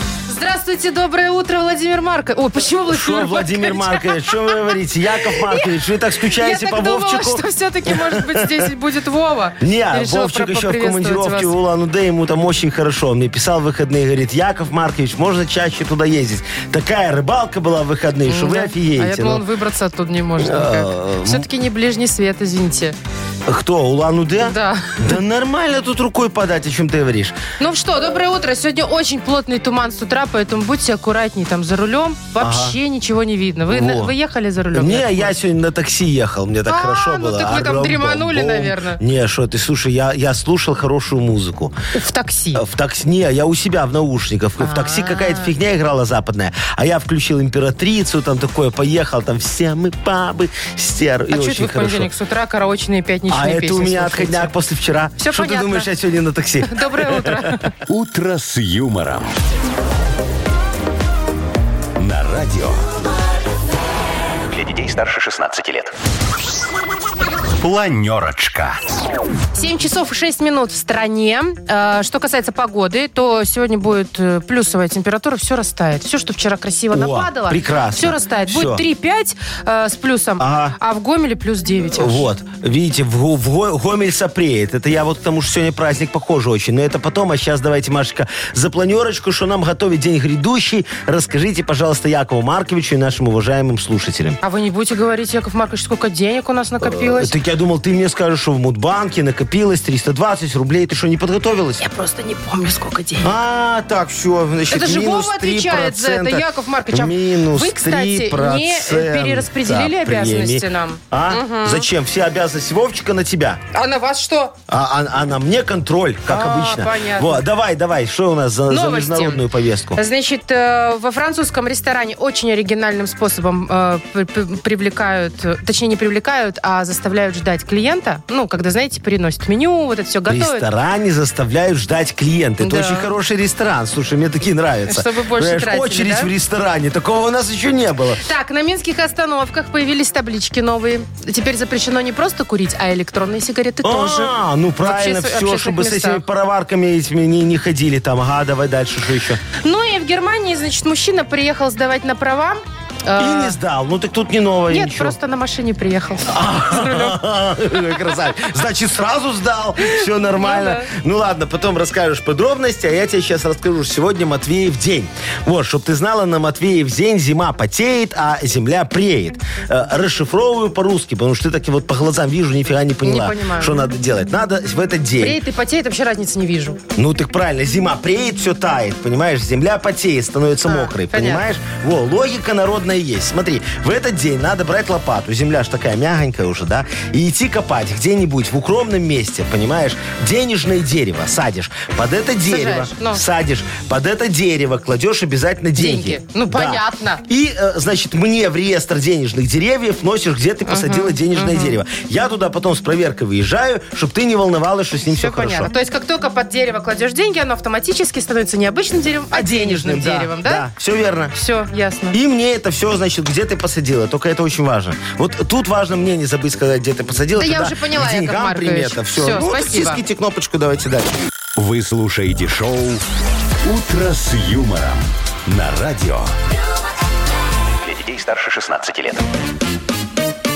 Здравствуйте, доброе утро, Владимир Марко. Ой, почему Владимир Что, Владимир Маркович, что вы говорите? Яков Маркович, вы так Я скучаете по так думала, Вовчику? что все-таки, может быть, здесь будет Вова. Не, Решила Вовчик про- еще в поприветствовать командировке вас. в Улан-Удэ, ему там очень хорошо. Он мне писал в выходные, говорит, Яков Маркович, можно чаще туда ездить? Такая рыбалка была в выходные, что вы Да. офигеете. А я думала, Ну, он выбраться оттуда не может Э, никак. Все-таки не ближний свет, извините. Кто, Улан-Удэ? Да. Да нормально тут рукой подать, о чем ты говоришь. Ну что, доброе утро. Сегодня очень плотный туман с утра, поэтому будьте аккуратней там за рулем. Вообще ничего не видно. Вы, на- Во. вы ехали за рулем? Не, Яков я сегодня на такси ехал, мне так А, хорошо ну было. так вы там Аром-бом-бом. дреманули, наверное. Не, что ты, слушай, я, я слушал хорошую музыку. В такси. Э, В такси, не, я у себя в наушниках. В А. такси какая-то фигня играла западная. А я включил императрицу, там такое, поехал, там все мы пабы, стеры. И А чуть очень вы в хорошо. понедельник с утра караочные пятничные А песни это у меня слушаете? отходняк после вчера. Всё Что понятно. ты думаешь, я сегодня на такси? Доброе утро. «Утро с юмором». На радио. Для детей старше 16 лет. Планерочка. 7 часов и 6 минут в стране. Э, Что касается погоды, то сегодня будет э, плюсовая температура, все растает. Все, что вчера красиво О, нападало, прекрасно. все растает. Всё. Будет 3-5 э, с плюсом, Ага. а в Гомеле плюс 9. Вот, видите, в, Го- в Го- Гомель сопреет. Это я вот к тому, что сегодня праздник похож очень. Но это потом, а сейчас давайте, Машечка, за планерочку, что нам готовит день грядущий, расскажите, пожалуйста, Якову Марковичу и нашим уважаемым слушателям. А вы не будете говорить, Яков Маркович, сколько денег у нас накопилось? Так я думал, Э, ты мне скажешь, что в Мудбанке накопилось 320 рублей. Ты что, не подготовилась? Я просто не помню, сколько денег. А, так, все, значит, Это же минус Вова отвечает за это, 3%. Яков Маркович. А Минус вы, кстати, 3% не перераспределили обязанности премии. нам? А? Зачем? Все обязанности Вовчика на тебя. А на вас что? А, а- а на мне контроль, как А, обычно. понятно. Вот, давай, давай, что у нас за, за Новости. международную повестку? Значит, э, во французском ресторане очень оригинальным способом э, при- при- привлекают, э, точнее не привлекают, а заставляют ждать клиента. Ну, когда, знаете, приносят меню, вот это все В готовят. ресторане заставляют ждать клиента. Это Да. очень хороший ресторан. Слушай, мне такие нравятся. Чтобы больше Знаешь, тратили, очередь да? в ресторане. Такого у нас еще не было. Так, на минских остановках появились таблички новые. Теперь запрещено не просто курить, а электронные сигареты тоже. А, ну обществе- правильно, все, общественных чтобы с этими местах. пароварками этими не, не ходили там. Ага, давай дальше, что еще? Ну и в Германии, значит, мужчина приехал сдавать на права. И Э, не сдал. Ну так тут не новое Нет, ничего. просто на машине приехал. Красавец. Значит, сразу сдал. Все нормально. Ну ладно, потом расскажешь подробности, а я тебе сейчас расскажу. что Сегодня Матвеев день. Вот, чтобы ты знала, на Матвеев день зима потеет, а земля преет. Э, Расшифровываю по-русски, потому что ты так вот по глазам вижу, нифига не поняла, Не понимаю. что надо делать. Надо в этот день. Приедет и потеет, вообще разницы не вижу. Ну, так правильно, зима преет, все тает, понимаешь? Земля потеет, становится А, мокрой, понятно. понимаешь? Во, логика народная есть. Смотри, в этот день надо брать лопату, земля ж такая мягонькая уже, да? И идти копать где-нибудь в укромном месте, понимаешь? Денежное дерево садишь, под это дерево Сажаешь, ну. садишь, под это дерево кладешь обязательно деньги. Деньги. Ну, Да. понятно. И, э, значит, мне в реестр денежных деревьев носишь, где ты посадила денежное дерево. Я туда потом с проверкой выезжаю, чтобы ты не волновалась, что с ним все, Все хорошо. понятно. То есть, как только под дерево кладешь деньги, оно автоматически становится не обычным деревом, а денежным деревом, да? все верно. Все, ясно. И мне это все, значит, где ты посадила. Только это очень важно. Вот тут важно мне не забыть сказать, где ты посадила. Да я Тогда уже поняла, к Яков деньгам Маркович. примета. Все, Всё, ну, спасибо. тиските кнопочку, давайте дальше. Вы слушаете шоу «Утро с юмором» на радио. Для детей старше 16 лет.